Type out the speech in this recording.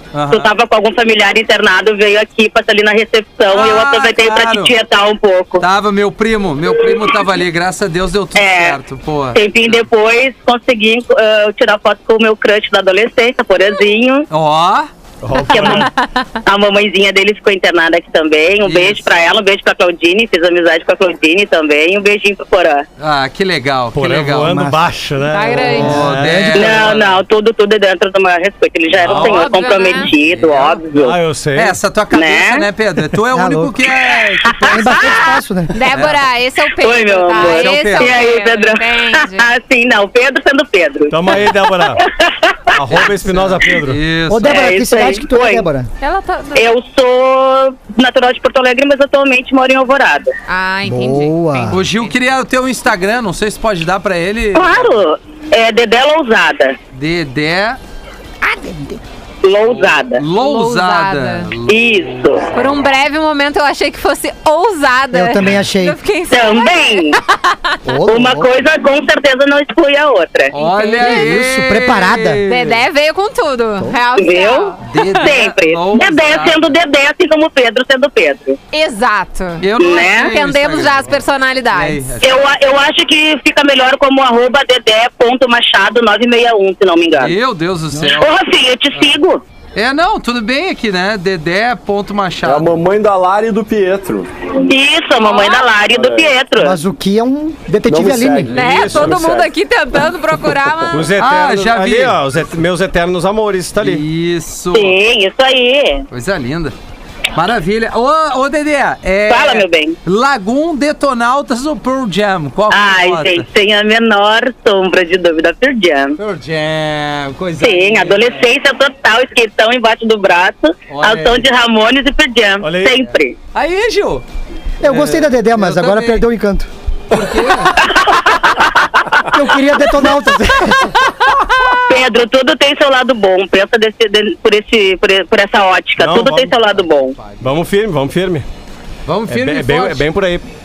Aham. tava com algum familiar internado, veio aqui, passou ali na recepção Ah, e eu aproveitei pra claro. te tietar um pouco. Tá. Tava meu primo, meu primo tava ali, graças a Deus deu tudo É. certo, pô. Tempinho Tá. depois, consegui eh, tirar foto com o meu crush da adolescência, Porazinho. Ó, Que a, mam- a mamãezinha dele ficou internada aqui também. Um Isso. beijo pra ela, um beijo pra Claudine. Fiz amizade com a Claudine também. Um beijinho pro Porã. ah, que legal, que Porém, legal. é voando Mas- baixo, né? Tá grande. Ô, Não, Débora. não, tudo, tudo é dentro do maior respeito. Ele já era um Ah, senhor óbvio, né? comprometido, né? óbvio. Ah, eu sei. É, Essa tua cabeça, né, Né? Pedro? Tu é o Tá único louco. que é. que pensa. Tem bastante espaço, né? Débora, esse é o Pedro. Oi, meu tá? amor. é o Esse é o E aí, Pedro? Ah, entende? Sim, não, Pedro sendo Pedro. Tamo aí, Débora. Arroba Espinosa Pedro. Isso. Ô, Débora, que É isso cidade aí. que tu é, Oi. Débora? Ela tá. Eu sou natural de Porto Alegre, mas atualmente moro em Alvorada. Ah, entendi. Boa. Entendi. O Gil queria o teu Instagram, não sei se pode dar pra ele. Claro, é Dedé Lousada. Dedé Lousada. Lousada. Isso. Por um breve momento eu achei que fosse ousada. Eu também achei. Eu fiquei sem. Também. Ô, Uma louco. coisa com certeza não exclui a outra. Olha Entendi. aí. Isso, preparada. Dedé veio com tudo. Real Viu? oficial. Dedé Sempre. Lousada. Dedé sendo Dedé, assim como Pedro sendo Pedro. Exato. Eu não Né? achei o Entendemos já as Instagram. personalidades. E aí, Eu, a- eu acho que fica melhor como arroba dedé.machado961, se não me engano. Meu Deus do céu. Ô, Rafinha, eu te sigo. É, não, tudo bem aqui, né? Dedé ponto É a Machado. mamãe da Lara e do Pietro. Isso, a mamãe da Lari e do Pietro. Mas o que é um detetive Não me Aline. segue. Né? Isso, Todo me mundo segue. aqui tentando procurar, mas. Os eternos, Ah, já vi. Ali, ó, os et- meus eternos amores, tá ali. Isso. Sim, isso aí. Coisa linda. Maravilha. Ô, ô Dedé, é... Fala, meu bem. Lagum Detonautas ou Pearl Jam? Qual que Ai, tu vota? gente, sem a menor sombra de dúvida, Pearl Jam. Pearl Jam, coisa Sim, linda. adolescência total, esquetão embaixo do braço, Olha ao som aí. de Ramones e Pearl Jam, Olha aí. sempre. Aí, Gil. Eu gostei da Dedé, mas É. eu agora também. perdeu o encanto. Eu queria detonar o Pedro, tudo tem seu lado bom, pensa desse- de- por, esse, por, e- por essa ótica, Não, tudo vamos- tem seu lado bom. Vamos firme, vamos firme. Vamos É firme e bem, é bem- forte. é bem por aí.